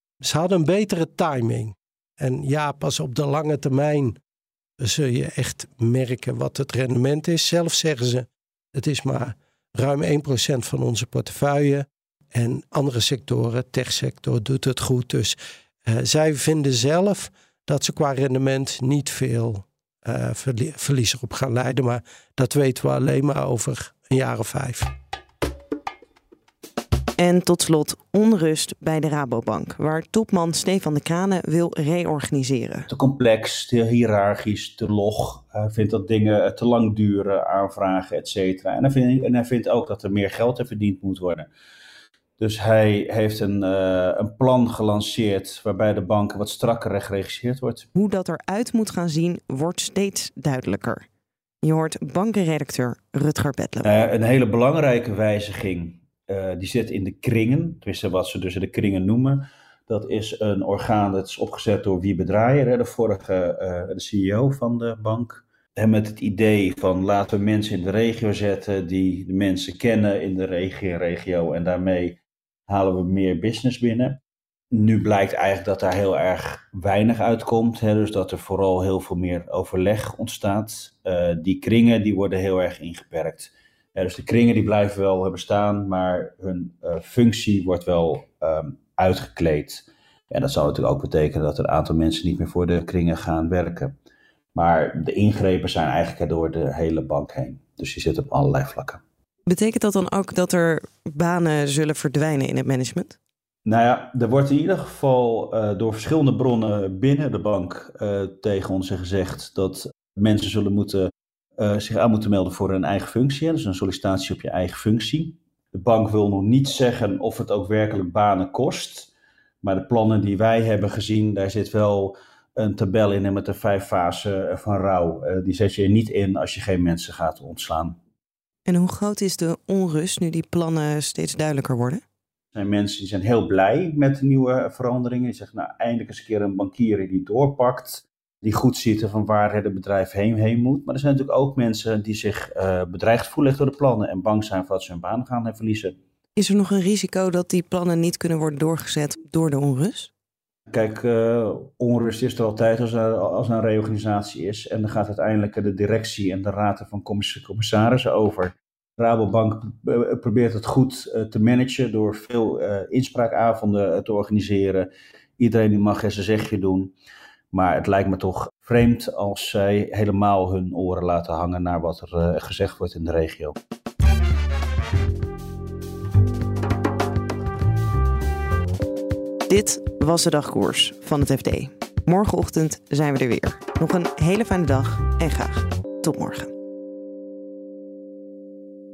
ze hadden een betere timing. En ja, pas op de lange termijn zul je echt merken wat het rendement is. Zelf zeggen ze, het is maar ruim 1% van onze portefeuille. En andere sectoren, techsector, doet het goed. Dus uh, zij vinden zelf dat ze qua rendement niet veel uh, verlies erop gaan leiden. Maar dat weten we alleen maar over een jaar of vijf. En tot slot onrust bij de Rabobank, waar topman Stefan de Kranen wil reorganiseren. Te complex, te hiërarchisch, te log. Hij vindt dat dingen te lang duren, aanvragen, et cetera. En, hij vindt, en hij vindt ook dat er meer geld verdiend moet worden. Dus hij heeft een, uh, een plan gelanceerd waarbij de bank wat strakker geregisseerd wordt. Hoe dat eruit moet gaan zien, wordt steeds duidelijker. Je hoort bankenredacteur Rutger Bedler. Uh, een hele belangrijke wijziging, uh, die zit in de kringen. Tenminste, wat ze dus de kringen noemen. Dat is een orgaan dat is opgezet door Wiebe Draaier, de vorige de CEO van de bank. En met het idee van laten we mensen in de regio zetten die de mensen kennen in de regio, regio en daarmee halen we meer business binnen. Nu blijkt eigenlijk dat daar heel erg weinig uitkomt. Hè, dus dat er vooral heel veel meer overleg ontstaat. Uh, die kringen die worden heel erg ingeperkt. Dus de kringen die blijven wel bestaan, maar hun uh, functie wordt wel um, uitgekleed. En dat zou natuurlijk ook betekenen dat er een aantal mensen niet meer voor de kringen gaan werken. Maar de ingrepen zijn eigenlijk door de hele bank heen. Dus je zit op allerlei vlakken. Betekent dat dan ook dat er banen zullen verdwijnen in het management? Nou ja, er wordt in ieder geval uh, door verschillende bronnen binnen de bank uh, tegen ons gezegd dat mensen zullen moeten, uh, zich aan moeten melden voor een eigen functie. Dus een sollicitatie op je eigen functie. De bank wil nog niet zeggen of het ook werkelijk banen kost. Maar de plannen die wij hebben gezien, daar zit wel een tabel in met de vijf fasen van rouw. die zet je niet in als je geen mensen gaat ontslaan. En hoe groot is de onrust nu die plannen steeds duidelijker worden? Er zijn mensen die zijn heel blij met de nieuwe veranderingen. Die zeggen, nou, eindelijk eens een keer een bankier die doorpakt. Die goed ziet van waar het bedrijf heen, heen moet. Maar er zijn natuurlijk ook mensen die zich uh, bedreigd voelen door de plannen. En bang zijn voor dat ze hun baan gaan verliezen. Is er nog een risico dat die plannen niet kunnen worden doorgezet door de onrust? Kijk, uh, onrust is er altijd als er, als een reorganisatie is. En dan gaat uiteindelijk de directie en de raad van commissarissen over. Rabobank eh, probeert het goed uh, te managen door veel inspraakavonden te organiseren. Iedereen die mag zijn zegje doen. Maar het lijkt me toch vreemd als zij helemaal hun oren laten hangen naar wat er gezegd wordt in de regio. Dit was de dagkoers van het FD. Morgenochtend zijn we er weer. Nog een hele fijne dag en graag tot morgen.